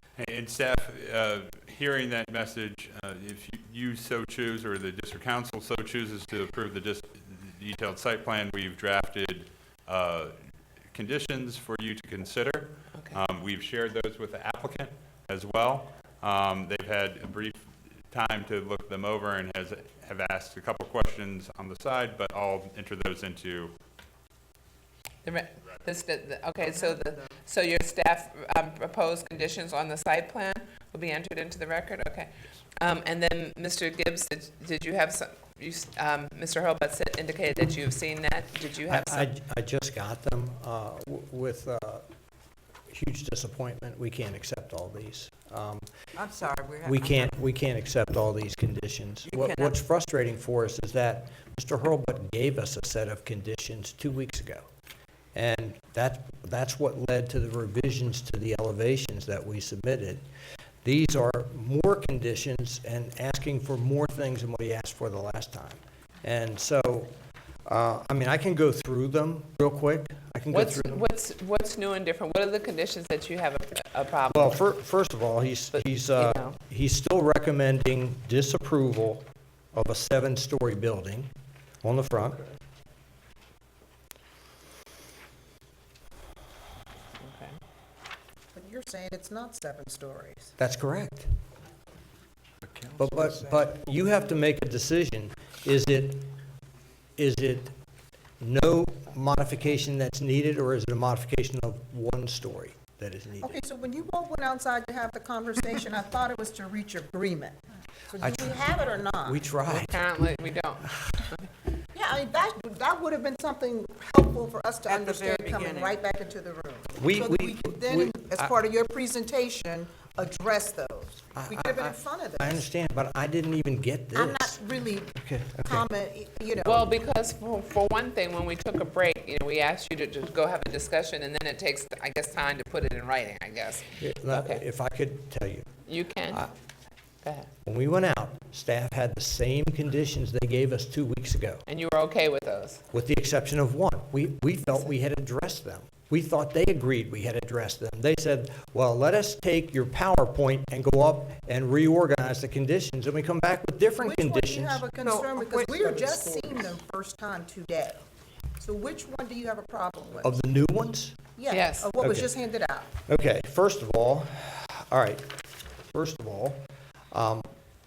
And staff, uh, hearing that message, uh, if you- you so choose, or the district council so chooses to approve the dis- detailed site plan, we've drafted uh, conditions for you to consider. Okay. Um, We've shared those with the applicant as well. Um, They've had a brief time to look them over and has, have asked a couple questions on the side, but I'll enter those into, The re- this- the- the- okay, so the, so your staff um, proposed conditions on the site plan will be entered into the record, okay? Um, and then, Mr. Gibbs, did, did you have some, you, s- um, Mr. Hurlbut said, indicated that you've seen that, did you have I, some? I just got them uh, w- with uh, huge disappointment. We can't accept all these. Um, I'm sorry, we're. We I'm can't, we can't accept all these conditions. You What- cannot. What's frustrating for us is that Mr. Hurlbut gave us a set of conditions two weeks ago. And that, that's what led to the revisions to the elevations that we submitted. These are more conditions and asking for more things than what he asked for the last time. And so, uh, I mean, I can go through them real quick. I can go What's, through them. what's, what's new and different? What are the conditions that you have a, a problem Well, with? fir- first of all, he's, But, he's, you uh, know. he's still recommending disapproval of a seven-story building on the front. Okay. But you're saying it's not seven stories. That's correct. But, but, but you have to make a decision. Is it, is it no modification that's needed, or is it a modification of one story that is needed? Okay, so when you both went outside to have the conversation, I thought it was to reach agreement. So I do we have it or not? We tried. Apparently, we don't. Yeah, I mean, that, that would have been something helpful for us to At the very understand coming beginning. right back into the room. We- So that we- we could then, we- as I- part of your presentation, address those. We could have been I- in front of this. I understand, but I didn't even get this. I'm not really Okay, okay. comment, you know. Well, because for, for one thing, when we took a break, you know, we asked you to just go have a discussion, and then it takes, I guess, time to put it in writing, I guess. okay. If I could tell you, You can? I- Go ahead. when we went out, staff had the same conditions they gave us two weeks ago. And you were okay with those? with the exception of one. We, we felt we had addressed them. We thought they agreed we had addressed them. They said, well, let us take your PowerPoint and go up and reorganize the conditions, and we come back with different Which one do you conditions. have a concern, because which we are of the just stories? seeing them first time today. So which one do you have a problem with? Of the new ones? Yeah, Yes. Of what was Okay. just handed out. Okay, first of all, all right, first of all, um,